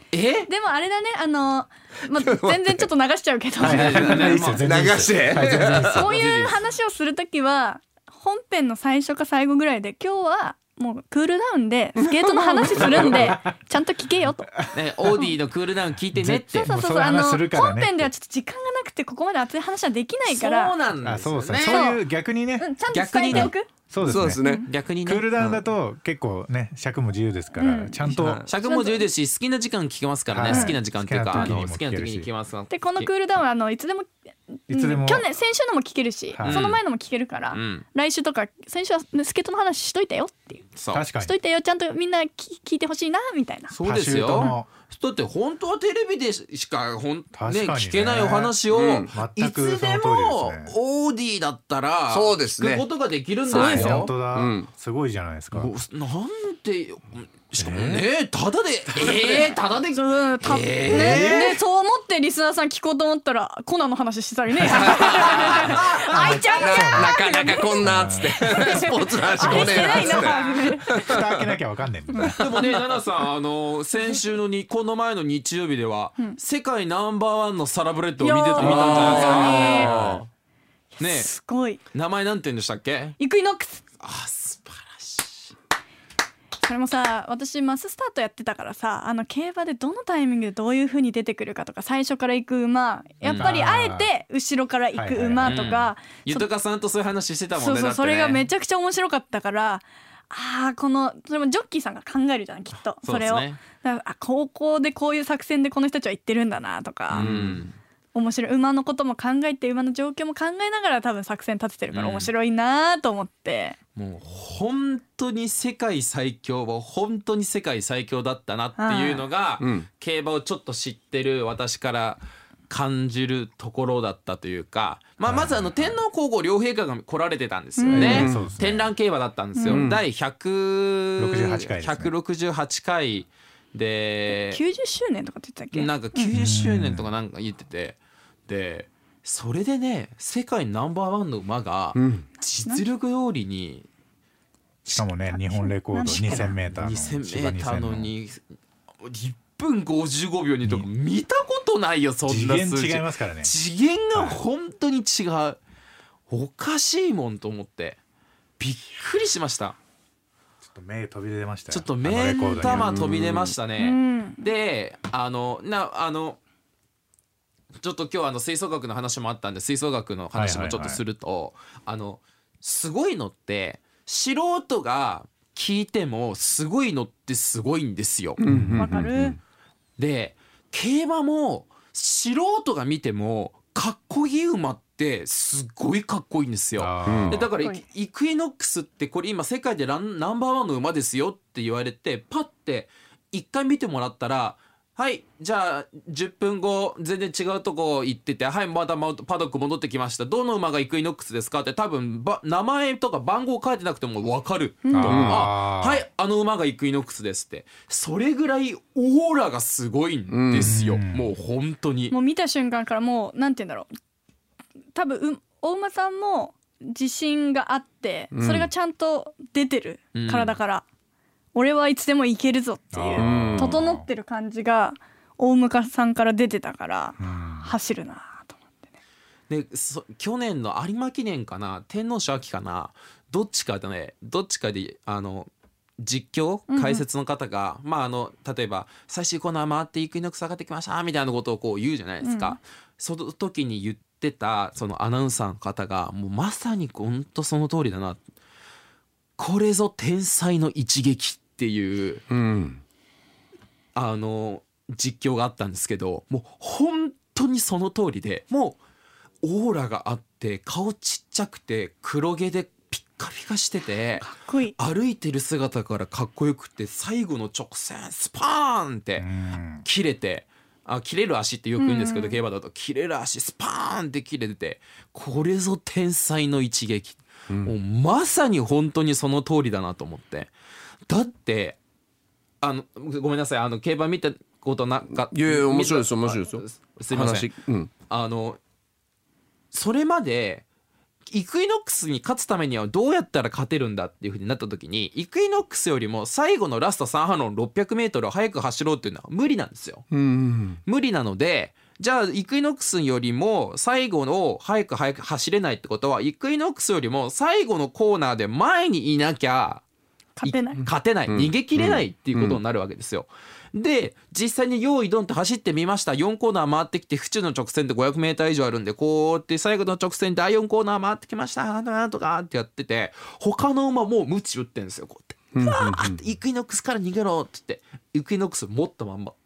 え？でもあれだねあの、 まあ、全然ちょっと流しちゃうけど ういいっすよ全然いいっすよてはい全然いいっすこういう話をするときは本編の最初か最後ぐらいで今日はもうクールダウンでスケートの話する んでちゃんと聞けよと。ねオーディのクールダウン聞いてねっそてう。そうそうもうそういうあの話するからね本編ではちょっと時間がなくてここまで熱い話はできないそかうらなんあですそうよですねね。そういう逆にねうん、ちゃんと伝えておく、そうそうでですすねね逆にクね。ールダウンだと結構ね尺も自由ですからちゃんとはい尺も自由ですし好きな時間聞けますからね、はい好きな時間っていうか好あきな時にのも好きな時に聞けますでこのクールダウンはあのいつでもいつでうもん去年先週のも聞けるし、はいその前のも聞けるから、うん来週とか先週はねスケートの話しといたよっていうそう確かしとにいたよちゃんとみんな聞聞いてほしいなみたいなそうですパシュートよのだって本当はテレビでしかほん、ね確かにね聞けないお話を、うん全いつくそでの通もりですねオーディだったらそうですね聞くことができるんですそうです本よ。当だうんすごいじゃないですかおなんてしかもね、ただでえー、ただでうんたえーね、でそう思ってリスナーさん聞こうと思っ たらコナンの話してたりね愛ちゃんがなかなかこんなっ つってスポーツの話あ来れねしてえななっいつってな蓋開けなきゃわかんないんだねでもね、 奈々さん、あの先週のにこの前の日曜日では、世界ナンバーワンのサラブレッドを見てたいやー見たんじゃないであすか。ねすごいえ名前なんて言うんでしたっけ？イクイノックスあ、素晴らしそれもさ私マススタートやってたからさあの競馬でどのタイミングでどういう風に出てくるかとか最初から行く馬やっぱりうんあえて後ろから行く馬とか、い。ゆとかさんとそういう話してたもんそね。うそうだってねそれがめちゃくちゃ面白かったからあーこのそれもジョッキーさんが考えるじゃんきっとそそうでれすを。ねだからあ高校でこういう作戦でこの人たちは行ってるんだなとか、うん。面白い馬のことも考えて馬の状況も考えながら多分作戦立ててるからうん面白いなと思って、もう本当に世界最強は本当に世界最強だったなっていう のが、うん競馬をちょっと知ってる私から感じるところだったというか、まあ、まずあの天皇皇后両陛下が来られてたんですよ ね,、うんそうですね天覧競馬だったんですよ、うん第68 168回ですね168回で90周年とかって言ってたっけなんか90周年とかなんか言ってて、でそれでね世界ナンバーワンの馬がん実力通りにしかもね日本レコード 2000m 芝 2000m の2000のに1分55秒にとか見たことないよそん次な元数字違いますからね次元が本当に違うおかしいもんと思ってびっくりしましたちょっと目飛び出ましたよちょっとあの目レコードに玉飛び出ましたね、うんであのなあのちょっと今日あの吹奏楽の話もあったんで吹奏楽の話もちょっとすると、あのすごいのって素人が聞いてもすごいのってすごいんですよ。わかるで競馬も素人が見てもかっこいい馬ってすごいかっこいいんですよ。あうんーでだからかっこいイイクイノックスってこれ今世界でランナンバーワンの馬ですよって言われてパッて一回見てもらったらはいじゃあ10分後全然違うとこ行ってて「はいまたまパドック戻ってきましたどの馬がイクイノックスですか?」って多分ば名前とか番号書いてなくても分かると思う、ああーはいあの馬がイクイノックスですってそれぐらいオーラがすごいんですよ、もう本当にもう見た瞬間からもうなんて言うんだろう多分う大馬さんも自信があってそれがちゃんと出てるうん体から、俺はいつでもいけるぞっていうあー整ってる感じが大向さんから出てたからうん走るなと思ってねでそ去年の有馬記念かな天皇賞秋かなどっちかでねどっちかであの実況解説の方が、まああの例えば「最終コーナー回ってイクイノックス上がってきました」みたいなことをこう言うじゃないですか。その時に言ってたそのアナウンサーの方がもうまさに本当その通りだなこれぞ天才の一撃っていううんあの実況があったんですけどもう本当にその通りでもうオーラがあって顔ちっちゃくて黒毛でピッカピカしててかっこいい歩いてる姿からかっこよくて最後の直線スパーンってうん切れて。あ切れる足ってよく言うんですけど、うん競馬だと切れる足スパーンって切れててこれぞ天才の一撃、もうまさに本当にその通りだなと思ってだってあのごめんなさいあの競馬見たことなかったいやいや面白いですよ面白いですよすいません話うんあのそれまでイクイノックスに勝つためにはどうやったら勝てるんだっていう風になった時にイクイノックスよりも最後のラスト3波の 600m を速く走ろうっていうのは無理なんですよ。うん無理なのでじゃあイクイノックスよりも最後の早く早く走れないってことはイクイノックスよりも最後のコーナーで前にいなきゃ勝てない勝てない逃げ切れないっていうことになるわけですよ。で実際に用意ドンって走ってみました4コーナー回ってきて府中の直線で 500m 以上あるんでこうやって最後の直線第4コーナー回ってきましたなんとかなんとかってやってて他の馬もう無打ってんですよこうやって。うわーってイクイノックスから逃げろって言ってイクイノックス持ったまんま